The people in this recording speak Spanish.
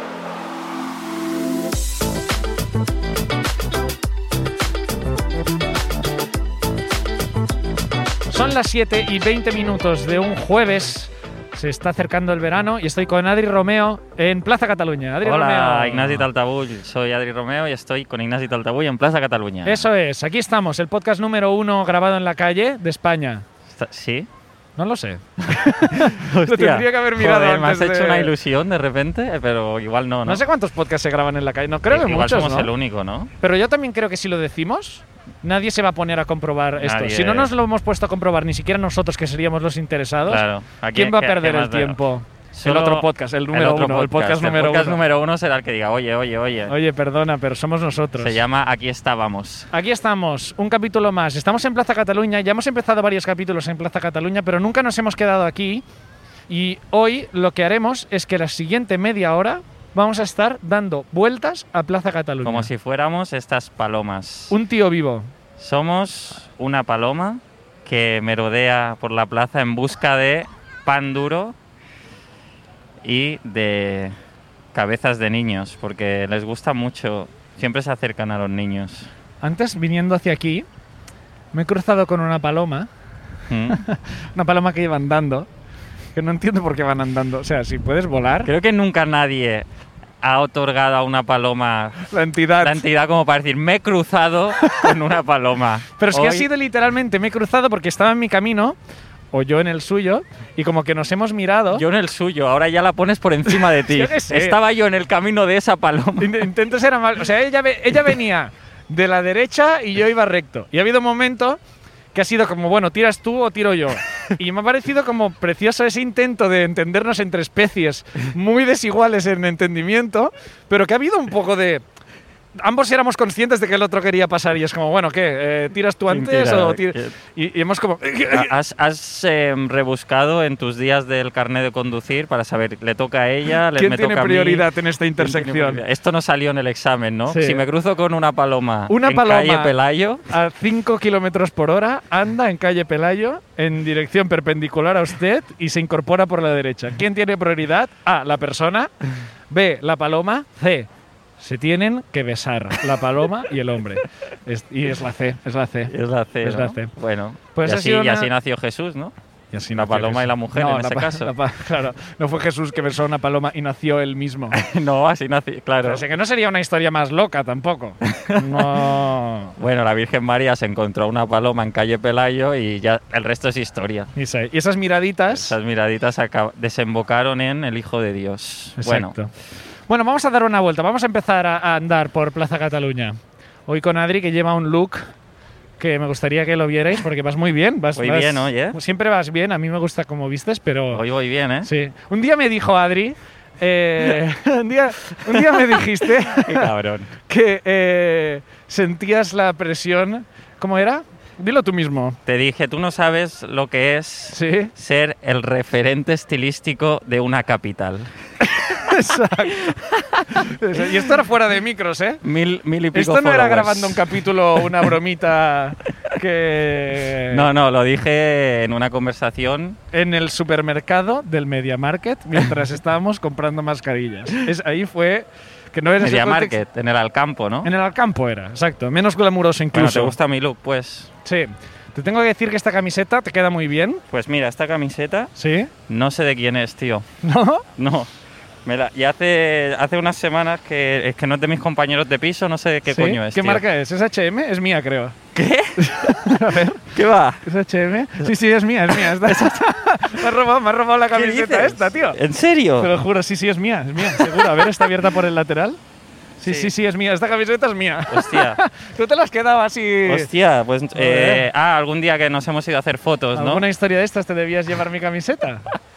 Son las 7 y 20 minutos de un jueves. Se está acercando el verano y estoy con Adri Romeo en Plaza Cataluña. Adri Hola, Romeo. Ignasi Taltabull. Soy Adri Romeo y estoy con Ignasi Taltabull en Plaza Cataluña. Eso es, aquí estamos, el podcast número uno grabado en la calle de España. Está- ¿Sí? No lo sé. Hostia. tendría que haber mirado Joder, me has antes hecho de- una ilusión de repente, eh, pero igual no, No, ¿no? sé cuántos podcasts se graban en la calle. No creo que Igual muchos, somos ¿no? el único, ¿no? Pero yo también creo que si lo decimos, nadie se va a poner a comprobar esto. Nadie. Si no nos lo hemos puesto a comprobar, ni siquiera nosotros que seríamos los interesados, Claro. ¿A ¿quién quién- va a qué- qué perder el más da? tiempo? Solo- el otro podcast, el número otro uno, el podcast número uno. número uno será el que diga, oye, oye, oye. Oye, perdona, pero somos nosotros. Se llama Aquí estábamos. Aquí estamos, un capítulo más. Estamos en Plaza Cataluña, ya hemos empezado varios capítulos en Plaza Cataluña, pero nunca nos hemos quedado aquí. Y hoy lo que haremos es que la siguiente media hora vamos a estar dando vueltas a Plaza Cataluña. Como si fuéramos estas palomas. Un tío vivo. Somos una paloma que merodea por la plaza en busca de pan duro y de cabezas de niños, porque les gusta mucho. Siempre se acercan a los niños. Antes, viniendo hacia aquí, me he cruzado con una paloma, ¿Mm? una paloma que iba andando, que no entiendo por qué van andando. O sea, si puedes volar, Creo que nunca nadie ha otorgado a una paloma la entidad... la entidad como para decir, me he cruzado con una paloma. Pero es que ha Hoy- sido literalmente, me he cruzado porque estaba en mi camino, o yo en el suyo, y como que nos hemos mirado... Yo en el suyo, ahora ya la pones por encima de ti. Yo qué sé. Estaba yo en el camino de esa paloma. Int- Intento ser amable. O sea, ella, ve- ella venía de la derecha y yo iba recto. Y ha habido un momento que ha sido como, bueno, tiras tú o tiro yo. Y me ha parecido como precioso ese intento de entendernos entre especies muy desiguales en entendimiento, pero que ha habido un poco de... Ambos éramos conscientes de que el otro quería pasar y es como, bueno, ¿qué? Eh, ¿Tiras tú ¿Quién antes tira? o tiras...? Y, y hemos como... Ah, ¿Has, has, eh, rebuscado en tus días del carnet de conducir para saber, le toca a ella, le ¿Quién me tiene toca a mí? prioridad en esta ¿Quién tiene intersección? prioridad? Esto no salió en el examen, ¿no? Sí. Si me cruzo con una paloma Una en paloma. calle Pelayo, a 5 kilómetros por hora, anda en calle Pelayo en dirección perpendicular a usted y se incorpora por la derecha. ¿Quién tiene prioridad? A. La persona. B. La paloma. C. Se tienen que besar la paloma y el hombre. Es- y es la C, es la C. es la C, Es ¿no? la C. Bueno, Pues y, ha así, sido y así una- nació Jesús, ¿no? Y así La nació paloma Jesús. y la mujer, en la ese pa- caso. la pa- claro, no fue Jesús que besó una paloma y nació él mismo. no, así nació, claro. Pero sé que no sería una historia más loca tampoco. No. Bueno, la Virgen María se encontró una paloma en calle Pelayo y ya el resto es historia. Y esa- y esas miraditas. Esas miraditas acab- desembocaron en el Hijo de Dios. Exacto. Bueno, Bueno. vamos a dar una vuelta. Vamos a empezar a, a andar por Plaza Cataluña. Hoy con Adri, que lleva un look que me gustaría que lo vierais porque vas muy bien. Vas, Voy vas- bien hoy, ¿eh? Siempre vas bien. A mí me gusta cómo vistes, pero. hoy voy bien, ¿eh? Sí. Un día me dijo Adri. eh, un, día, un día me dijiste Qué cabrón. que eh, sentías la presión. ¿Cómo era? Dilo tú mismo. Te dije, tú no sabes lo que es Sí. ser el referente estilístico de una capital. Exacto. y esto era fuera de micros, ¿eh? Mil, mil y pico Esto no era followers. grabando un capítulo, una bromita que. No, no, lo dije en una conversación. En el supermercado del Media Market mientras estábamos comprando mascarillas. Es, ahí fue. Que no era ese Media context- Market, en el Alcampo, ¿no? En el Alcampo era, exacto. Menos glamuroso Bueno, incluso. ¿te gusta mi look? Pues, Sí. Te tengo que decir que esta camiseta te queda muy bien. pues mira, esta camiseta Sí. no sé de quién es, tío. ¿No? No. Me la- y hace, hace unas semanas que es que no es de mis compañeros de piso, no sé de qué ¿Sí? coño es. ¿Qué tío. marca es? ¿Es HM? Es mía, creo. ¿Qué? ¿Qué va? ¿Es HM? Sí, sí, es mía, es mía. Esta- me, has robado, me has robado la ¿Qué camiseta dices? esta, tío. ¿En serio? Te lo juro, sí, sí, es mía, es mía, seguro. A ver, está abierta por el lateral. Sí, sí, Sí. sí, es mía. Esta camiseta es mía. Hostia. Tú te la has quedado así. Hostia, pues. eh, Joder. ah, algún día que nos hemos ido a hacer fotos, ¿no? ¿Alguna historia de estas te debías llevar mi camiseta?